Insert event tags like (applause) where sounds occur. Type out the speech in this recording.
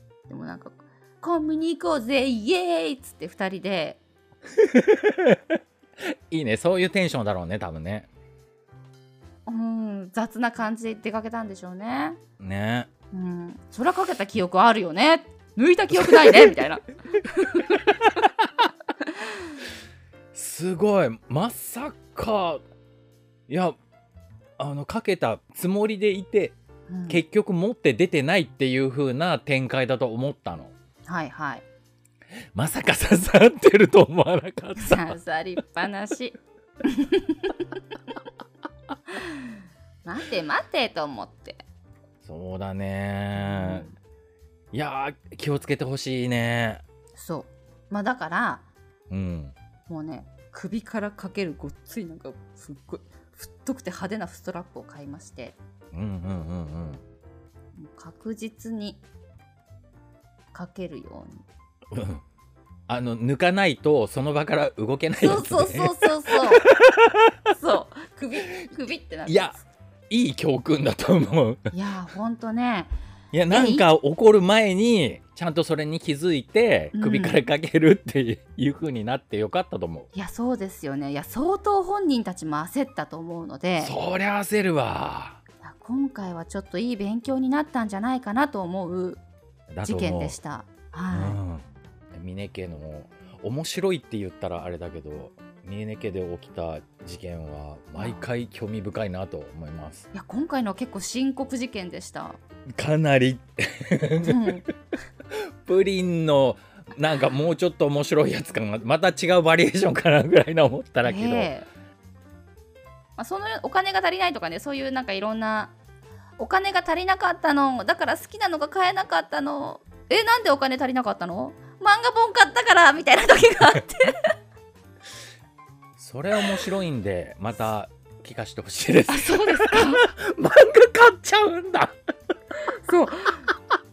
てでもなんかコンビニ行こうぜイエーイっつって2人でいいねそういうテンションだろうね多分ねうん雑な感じで出かけたんでしょうねねうん空かけた記憶あるよね抜いた記憶ないねみたいなすごいまさかいやあのかけたつもりでいてうん結局持って出てないっていう風な展開だと思ったのはいはいまさか刺さってると思わなかった刺さりっぱな (laughs) し待て待てと思ってそうだねいやー気をつけてほしいねそうまあだからうんもうね首からかけるごっついなんかすっごい太くて派手なストラップを買いましてうんうんうんもう確実にかけるようにうんうんあの抜かないとその場から動けないやそうつ、ね、そうそうそ (laughs) うそうそう首首ってなっていやいい教訓だと思ういやほんとねいやなんか起こる前にちゃんとそれに気づいてうん首からかけるっていう風になってよかったと思う、いやそうですよねいや相当本人たちも焦ったと思うのでそりゃ焦るわいや今回はちょっといい勉強になったんじゃないかなと思うだと事思う件でした。はうん、峰家の面白いって言ったらあれだけど峰家で起きた事件は毎回興味深いなと思いますい、いや今回のは結構深刻事件でした。かなり (laughs) うん、プリンのなんかもうちょっと面白いやつかなまた違うバリエーションかなぐらいな思ったらけど、ええまあ、そのお金が足りないとかねそういうなんかいろんなお金が足りなかったのだから好きなのが買えなかったのえなんでお金足りなかったの漫画本買ったからみたいな時 (laughs) があってそれ面白いんでまた聞かせてほしいですあそうですか (laughs) 漫画買っちゃうんだそう